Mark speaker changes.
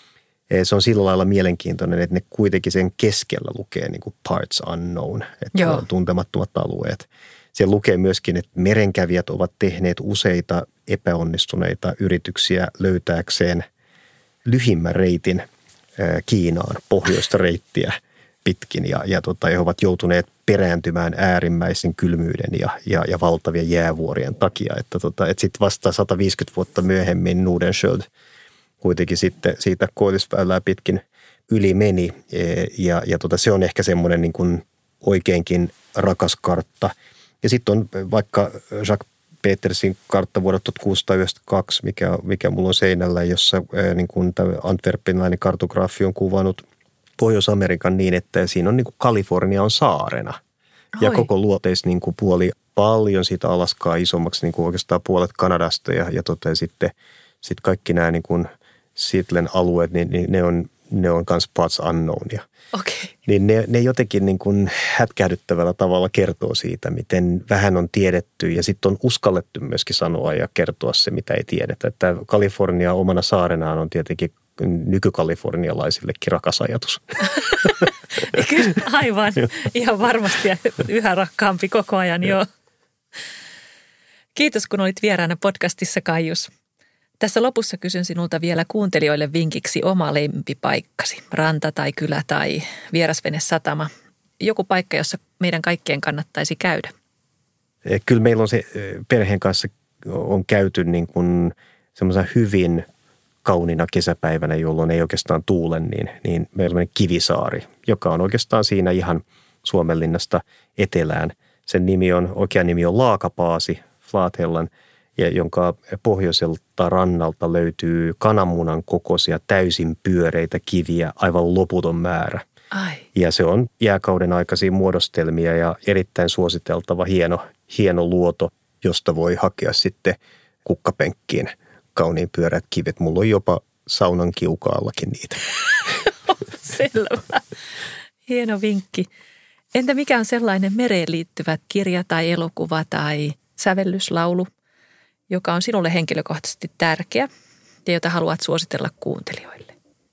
Speaker 1: Eh, se on sillä lailla mielenkiintoinen, että ne kuitenkin sen keskellä lukee niin kuin parts unknown, että Joo. on tuntemattomat alueet. Siellä lukee myöskin, että merenkävijät ovat tehneet useita epäonnistuneita yrityksiä löytääkseen lyhimmän reitin Kiinaan pohjoista reittiä pitkin ja, ja tota, he ovat joutuneet perääntymään äärimmäisen kylmyyden ja, ja, ja valtavien jäävuorien takia. Että, tota, että sitten vasta 150 vuotta myöhemmin Nordenskiöld kuitenkin sitten siitä koillisväylää pitkin yli meni e, ja, ja tota, se on ehkä semmoinen niin kuin oikeinkin rakas kartta. Ja sitten on vaikka Jacques Petersin kartta vuodelta 1692, mikä, mikä mulla on seinällä, jossa niin kuin tämä Antwerpenilainen kartograafi on kuvannut Pohjois-Amerikan niin, että siinä on niin kuin Kalifornia on saarena. Oi. Ja koko luoteis niin kuin puoli paljon siitä Alaskaa isommaksi, niin kuin oikeastaan puolet Kanadasta ja, ja tota, sitten sit kaikki nämä niin kuin Sittlen alueet, niin, niin ne on ne on myös parts unknownia.
Speaker 2: Okay.
Speaker 1: Niin ne, ne jotenkin niin kuin hätkähdyttävällä tavalla kertoo siitä, miten vähän on tiedetty ja sitten on uskallettu myöskin sanoa ja kertoa se, mitä ei tiedetä. Että Kalifornia omana saarenaan on tietenkin nykykalifornialaisillekin rakas ajatus.
Speaker 2: Kyllä, aivan. Ihan varmasti ja yhä rakkaampi koko ajan, joo. Kiitos, kun olit vieraana podcastissa, Kaijus. Tässä lopussa kysyn sinulta vielä kuuntelijoille vinkiksi oma lempipaikkasi, ranta tai kylä tai vierasvene satama. Joku paikka, jossa meidän kaikkien kannattaisi käydä.
Speaker 1: Eh, kyllä meillä on se eh, perheen kanssa on käyty niin kuin hyvin kauniina kesäpäivänä, jolloin ei oikeastaan tuule, niin, niin meillä on Kivisaari, joka on oikeastaan siinä ihan Suomenlinnasta etelään. Sen nimi on, oikea nimi on Laakapaasi, Flathellan – ja jonka pohjoiselta rannalta löytyy kananmunan kokoisia täysin pyöreitä kiviä aivan loputon määrä.
Speaker 2: Ai.
Speaker 1: Ja se on jääkauden aikaisia muodostelmia ja erittäin suositeltava hieno, hieno luoto, josta voi hakea sitten kukkapenkkiin kauniin pyöreät kivet. Mulla on jopa saunan kiukaallakin niitä.
Speaker 2: Selvä. Hieno vinkki. Entä mikä on sellainen mereen liittyvä kirja tai elokuva tai sävellyslaulu, joka on sinulle henkilökohtaisesti tärkeä ja jota haluat suositella kuuntelijoille?